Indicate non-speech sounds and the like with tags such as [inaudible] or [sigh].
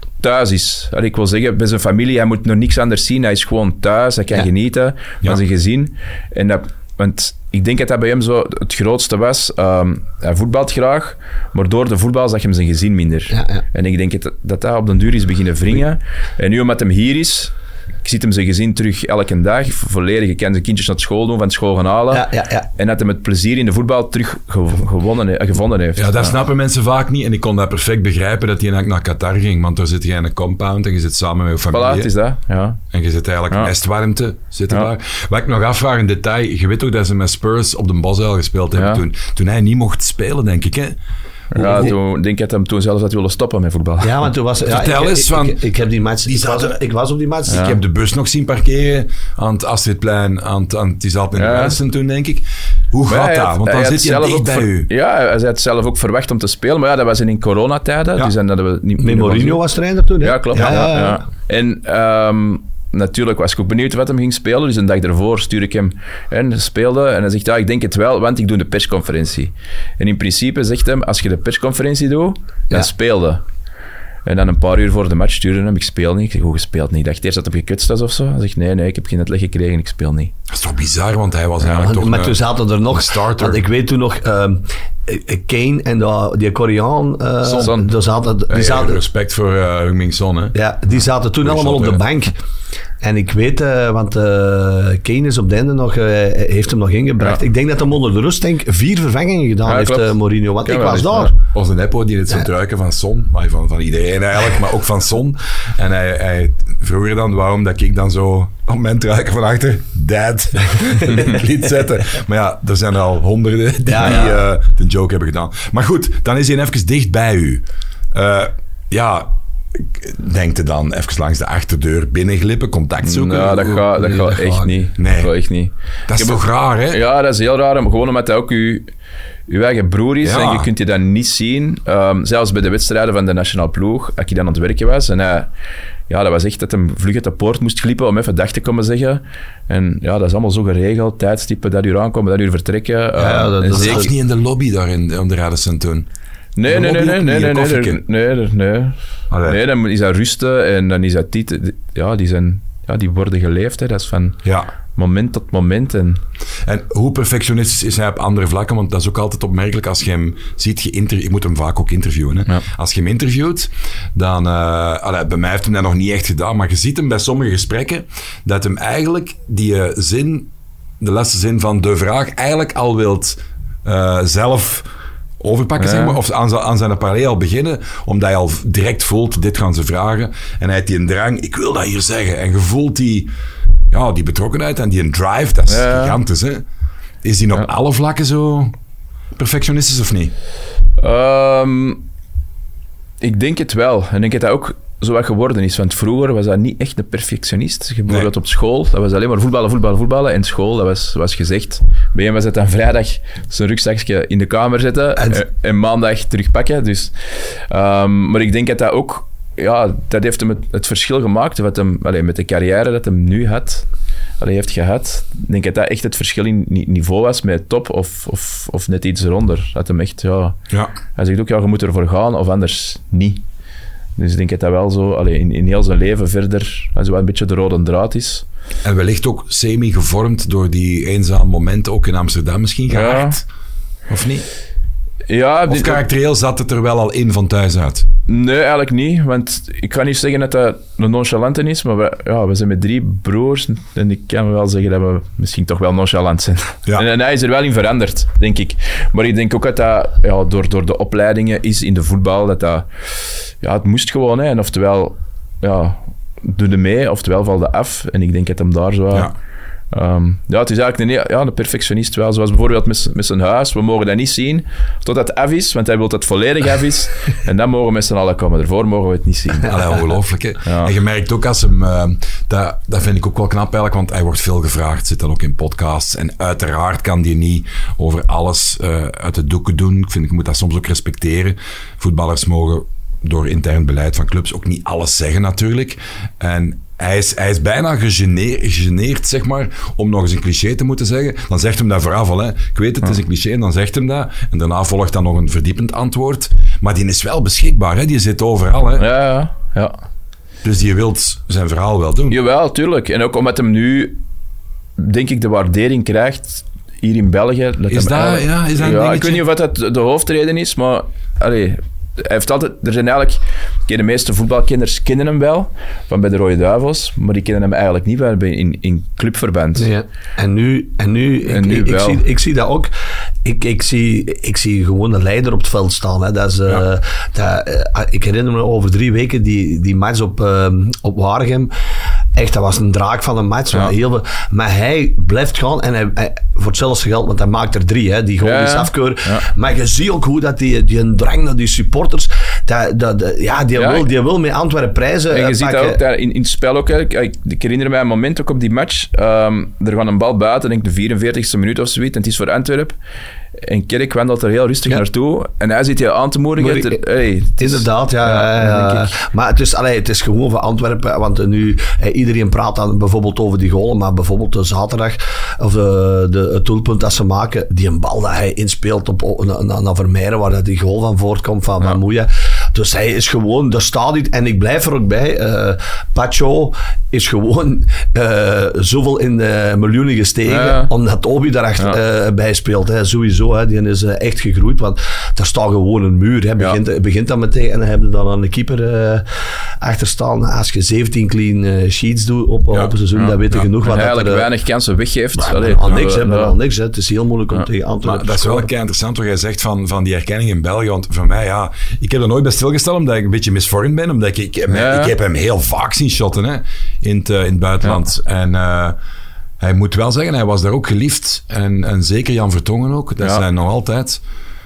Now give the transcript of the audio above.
thuis is. Allee, ik wil zeggen, bij zijn familie, hij moet nog niks anders zien. Hij is gewoon thuis, hij kan Ja. genieten Ja. van zijn gezin. En dat, want ik denk dat dat bij hem zo het grootste was. Ehm, hij voetbalt graag, maar door de voetbal zag hem zijn gezin minder. Ja. En ik denk dat dat, dat op den duur is beginnen wringen. En nu omdat hem hier is, ik ziet hem zijn gezin terug elke dag, volledig. Kan zijn kindjes naar school doen, van school gaan halen. Ja, ja, ja. En dat hij met plezier in de voetbal terug ge- gewonnen, eh, gevonden heeft. Ja, dat snappen mensen vaak niet. En ik kon dat perfect begrijpen dat hij eigenlijk naar Qatar ging. Want daar zit je in een compound en je zit samen met je Voilà, familie. het is dat. Ja. En je zit eigenlijk Ja. nestwarmte zitten Ja. daar. Wat ik nog afvraag in detail, je weet ook dat ze met Spurs op de Bosuil gespeeld hebben Ja. toen, toen hij niet mocht spelen, denk ik. Hè? Ja, toen denk ik dat hem toen zelfs had willen stoppen met voetbal. Ja, want toen was... Ja, Vertel ik, eens ik, van- Ik, ik heb die match... Die ik, was, zaten- ik was op die match. Ik heb de bus nog zien parkeren aan het Astridplein, aan het, aan het, die zat in de Ja. Westen toen, denk ik. Hoe Maar gaat dat? Want dan zit je zelf ook bij u. Ja, hij had zelf ook verwacht om te spelen. Maar ja, dat was in coronatijden. Ja. Dus dan hadden we niet Met niet Mourinho nog- was trainer toen, hè? Ja, klopt. Ja, Ja, ja, ja. ja. En ehm, natuurlijk was ik ook benieuwd wat hem ging spelen. Dus een dag ervoor stuur ik hem en speelde. En hij zegt, ja, ik denk het wel, want ik doe de persconferentie. En in principe zegt hem, als je de persconferentie doet, dan Ja. speelde. En dan een paar uur voor de match stuurde hem, ik speel niet. Ik zeg, hoe gespeeld niet? Ik dacht eerst dat hij gekutst was of zo. Hij zegt, nee, nee, ik heb geen uitleg gekregen, ik speel niet. Dat is toch bizar, want hij was eigenlijk toch maar een- toen zaten er nog, starter. want ik weet toen nog, ehm, eh, Kane en de, die Koreaan, eh, Son. daar zaten, die Hey, zaten, respect voor uh, Son, hè. Ja, die zaten toen Goeie allemaal op de bank. En ik weet, eh, want eh Kane is op de einde nog, eh, heeft hem nog ingebracht. Ja. Ik denk dat hem onder de rust denk, vier vervangingen gedaan Ja, heeft, eh, Mourinho. Want ik was daar. een Eppo die het zo ruiken van Son, maar van, van iedereen eigenlijk, maar ook van Son. En hij, hij vroeger dan, waarom dat ik dan zo op het moment ruiken van achter, [laughs] het lied zetten. Maar ja, er zijn er al honderden die Ja, ja. eh, de joke hebben gedaan. Maar goed, dan is hij even dicht bij u. Eh, ja, denkt u dan even langs de achterdeur binnenglippen, contact zoeken? Nou, dat gaat, dat Nee, gaat echt niet. Nee. Dat gaat echt niet. Dat is toch raar, hè? Ja, dat is heel raar. maar Gewoon omdat hij ook uw, uw eigen broer is. Ja. En je kunt je dat niet zien. Ehm, zelfs bij de wedstrijden van de nationale ploeg, als ik dan aan het werken was. En hij, ja, dat was echt dat hem vlug uit de poort moest glippen om even dag te komen zeggen. En ja, dat is allemaal zo geregeld. Tijdstippen, dat uur aankomen, dat uur vertrekken. ja, Ehm, dat- en dat is zeker- Zelfs niet in de lobby daar in, om de Radisson toen. Nee, nee, nee, nee, nee, nee, nee, nee, nee, nee. Allee. Nee, dan is dat rusten en dan is dat dit. Ja, die, zijn, ja, die worden geleefd. Hè. Dat is van Ja. moment tot moment. En En hoe perfectionistisch is hij op andere vlakken? Want dat is ook altijd opmerkelijk als je hem ziet. Geïnter- ik moet hem vaak ook interviewen. Hè? Ja. Als je hem interviewt, dan... eh, allee, bij mij heeft hij dat nog niet echt gedaan. Maar je ziet hem bij sommige gesprekken dat hem eigenlijk die eh, zin, de laatste zin van de vraag, eigenlijk al wilt eh, zelf overpakken, Ja. zeg maar. Of aan, zijn- aan zijn parallel al beginnen, omdat je al direct voelt, dit gaan ze vragen. En hij heeft die een drang, ik wil dat hier zeggen. En je voelt die, ja, die betrokkenheid en die een drive, dat is Ja. gigantisch, hè. Is die op Ja. alle vlakken zo perfectionistisch of niet? Ehm, ik denk het wel. En ik denk dat dat ook zo wat geworden is. Want vroeger was dat niet echt een perfectionist. Bijvoorbeeld op school, dat was alleen maar voetballen, voetballen, voetballen. En school, dat was, was gezegd. Bij hem was het dan vrijdag zijn rugzakje in de kamer zetten En- maandag terugpakken. Dus, ehm, maar ik denk dat dat ook... Ja, dat heeft hem het, het verschil gemaakt wat hem, met de carrière dat hem nu had. Allee, heeft gehad. Ik denk dat dat echt het verschil in ni- niveau was met top of, of, of net iets eronder. Dat hem echt, ja... Ja. Hij zegt ook, ja, je moet ervoor gaan of anders niet. Dus ik denk dat dat wel zo allee, in, in heel zijn leven verder als wel een beetje de rode draad is. En wellicht ook semi-gevormd door die eenzame momenten, ook in Amsterdam misschien Ja. gehaald. Of niet? Ja, Of karakterieel zat het er wel al in van thuis uit? nee, eigenlijk niet. Want ik kan niet zeggen dat dat een nonchalante is, maar we, ja, we zijn met drie broers en ik kan wel zeggen dat we misschien toch wel nonchalant zijn. Ja. En, [laughs] en hij is er wel in veranderd, denk ik. Maar ik denk ook dat dat ja, door, door de opleidingen is in de voetbal, dat dat... Ja, het moest gewoon, hè. En oftewel, ja, doe er mee, oftewel val je af. En ik denk dat hem daar zo... Ja. Ehm, ja, het is eigenlijk een, ja, een perfectionist wel. Zoals bijvoorbeeld met, zijn huis. We mogen dat niet zien totdat het af is, want hij wil dat het volledig af is. [laughs] en dan mogen we met z'n allen komen. Daarvoor mogen we het niet zien. Allee, ongelooflijk, hè? Ja. En je merkt ook als hem... eh, dat, dat vind ik ook wel knap eigenlijk, want hij wordt veel gevraagd. Zit dan ook in podcasts. En uiteraard kan die niet over alles eh, uit de doeken doen. Ik vind, ik moet dat soms ook respecteren. Voetballers mogen door intern beleid van clubs ook niet alles zeggen natuurlijk. En hij is, hij is bijna gegeneerd, gegeneerd, zeg maar, om nog eens een cliché te moeten zeggen. Dan zegt hem dat vooraf al. Hè. Ik weet het, het is een cliché, en dan zegt hem dat. En daarna volgt dan nog een verdiepend antwoord. Maar die is wel beschikbaar, hè. die zit overal. Hè. Ja, ja, ja. Dus die wil zijn verhaal wel doen. Jawel, tuurlijk. En ook omdat hem nu, denk ik, de waardering krijgt hier in België. Dat Is dat- eigenlijk- ja, is dat ja, ik weet niet of dat de- de hoofdreden is, maar... Allee, hij heeft altijd... Er zijn eigenlijk... de meeste voetbalkinders kennen hem wel, van bij de Rode Duivels, maar die kennen hem eigenlijk niet bij, bij- in, in clubverband. En nu, en nu, ik, En nu ik, ik wel. zie, ik zie dat ook. Ik, ik, zie, ik zie gewoon een leider op het veld staan. Hè. Dat is, eh, Ja. dat, eh, ik herinner me over drie weken die, die match op, eh, op Waregem. Echt, dat was een draak van een match. Ja. Heel veel, maar hij blijft gaan en hij, hij- voor hetzelfde geld, want hij maakt er drie, hè, die gewoon Ja, is ja. afkeur. Ja. Maar je ziet ook hoe dat die, die een drang naar die supporters, dat, dat, dat- ja, die, Ja. wil, die wil met Antwerpen prijzen En je eh, ziet dat ook daar in, in het spel ook. Ik, ik, herinner mij een moment ook op die match. ehm, er gaat een bal buiten, denk ik de 44ste minuut of zoiets. En het is voor Antwerpen. En Kerk wandelt er heel rustig Ja. naartoe. En hij zit je aan te moedigen. Ik- hey, het is- Inderdaad, ja. Ja, ja, ja. Maar het is, allee, het is gewoon van Antwerpen. Want nu, eh, iedereen praat dan bijvoorbeeld over die goalen. Maar bijvoorbeeld de zaterdag, of de, de, het doelpunt dat ze maken. Die een bal dat hij inspeelt op, naar, naar Vermeijeren, waar dat die goal van voortkomt van, van Moeja. Dus hij is gewoon, daar staat iets. En ik blijf er ook bij. eh Pacho is gewoon eh, zoveel in de miljoenen gestegen. Ja. Omdat Obi daar echt Ja. eh, bij speelt. Hè. Sowieso, hè. die is echt gegroeid. Want daar staat gewoon een muur. Hè. Begint, begint dan meteen. En dan hebben dan aan de keeper eh, achter staan. Als je 17 clean sheets doet op, Ja. op een seizoen, Ja. dan weet je Ja. genoeg En wat dat eigenlijk er... weinig kansen weggeeft. maar Allee, al niks, hè, ja. maar al niks. Hè. Het is heel moeilijk om tegen Antwerpen Maar te dat is wel interessant wat jij zegt van, van die erkenning in België. Want voor mij, ja, ik heb er nooit bij omdat ik een beetje misvormd ben. Omdat ik, ik, heb- Ja. ik heb hem heel vaak zien shotten hè, in, het, eh, in het buitenland. En eh, hij moet wel zeggen, hij was daar ook geliefd. En, en zeker Jan Vertongen ook. Dat zijn nog altijd.